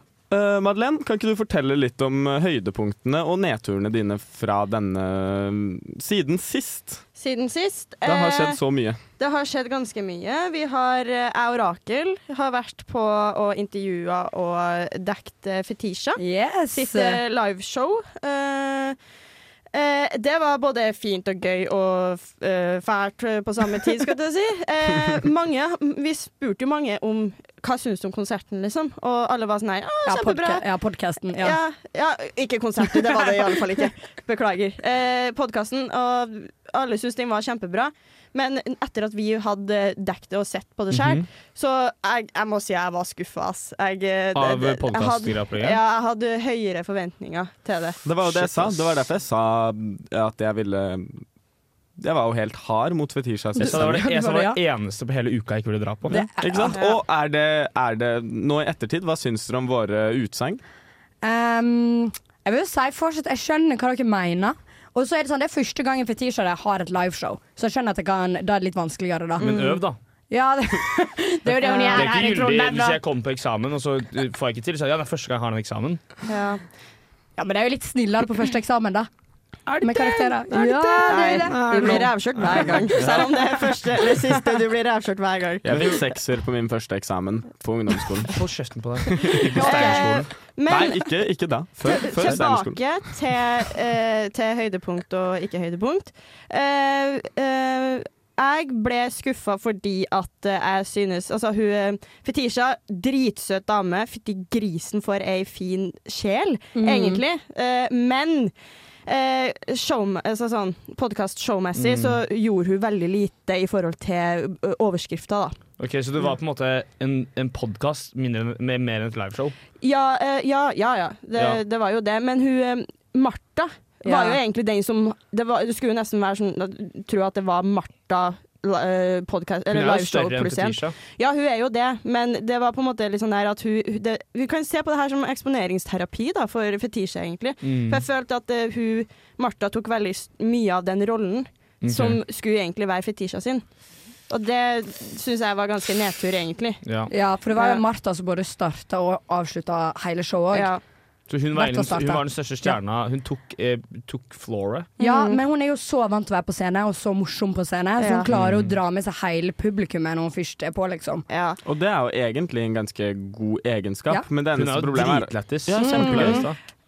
Eh, Madeleine, kan ikke du fortelle litt om eh, høydepunktene og nedturene dine fra denne mm, siden sist? Siden sist. Det har eh, skjedd så mye. Det har skjedd ganske mye. Vi har, eh, Jeg og Rakel har vært på og intervjua og dekt eh, Fetisha. Yes. Sitt eh, liveshow. Eh, eh, det var både fint og gøy og f- eh, fælt eh, på samme tid, skal jeg til å si. Eh, mange, vi spurte jo mange om hva syns du om konserten, liksom? Og alle var sånn her, å, Ja, kjempebra. podka ja podkasten. Ja. Ja. ja, ikke konserten, det var det i alle fall ikke. Beklager. Eh, Podkasten, og alle syntes den var kjempebra. Men etter at vi hadde dekket det og sett på det sjøl, så jeg, jeg må si jeg var skuffa, ass. Jeg, eh, Av det- det- jeg hadde- podcastgreier? Ja, jeg hadde høyere forventninger til det. Det var jo det jeg sa. Det var derfor jeg sa eh, at jeg ville Jeg var jo helt hard mot Fetisha. Jeg sa det var det, jeg sa det Ja. var det eneste på hele uka jeg ikke ville dra på. Det er- Ikke sant? Og er det, er det nå i ettertid, hva syns dere om våre utsagn? Ehm, jeg vil jo si fortsatt Jeg skjønner hva dere mener. Og så er Det sånn, det er første gangen Fetisha og jeg har et liveshow, så jeg skjønner at det, kan, da er det litt vanskeligere. da Men øv, da. Ja, det, det er jo Mm. det hun Det er gjør her i ikke gyldig Trondheim. hvis da. jeg kommer på eksamen og så eh, får jeg ikke til. Så er det, ja, det er første gang jeg har en eksamen. Ja. Ja, Men det er jo litt snillere på første eksamen, da. Med karakterer. Ja, det Nei, er det. du blir rævkjørt hver gang. Selv om det er første eller siste, du blir rævkjørt hver gang. Jeg fikk sekser på min første eksamen på ungdomsskolen. Hold kjeften på deg. Eh, Nei, Men ikke, ikke da. Før, før Steinerskolen. tilbake til, eh, til høydepunkt og ikke høydepunkt. Eh, eh, jeg ble skuffa fordi at eh, jeg synes Altså, hun eh, Fetisha, dritsøt dame. Fytti grisen for ei fin sjel, egentlig. Eh, men Eh, show, altså sånn, podcast Mm. showmessig så gjorde hun veldig lite i forhold til eh, overskrifta, da. Ok, Så det Mm. var på en måte en, en podkast med mer enn et liveshow? Ja, eh, ja, ja. ja. Det, Ja. det var jo det. Men hun eh, Martha var Ja. jo egentlig den som det, var, det skulle jo nesten være sånn Tro at det var Martha eh, podcast, Hun eller er jo liveshow større enn pluss én. Fetisha. Ja, hun er jo det, men det var på en måte litt sånn der at hun hun- det, Vi kan se på det her som eksponeringsterapi da, for fetisje, egentlig. Mm. For jeg følte at eh, hun Martha tok veldig s- mye av den rollen som skulle egentlig være fetisja sin. Og det syns jeg var ganske nedtur, egentlig. Ja. Ja, for det var Ja. jo Martha som både starta og avslutta hele showet. Ja. Så hun var, Vært å den, starte. hun var den største stjerna. Hun tok, eh, tok flora. Ja, men hun er jo så vant til å være på scene, og så morsom på scene, så hun Mm. Ja. klarer Mm. å dra med seg hele publikummet når hun først er på, liksom. ja. Og det er jo egentlig en ganske god egenskap, Ja. men det Hun eneste er jo problemet er dritlættis. Mm. Ja, kjempelættis, da.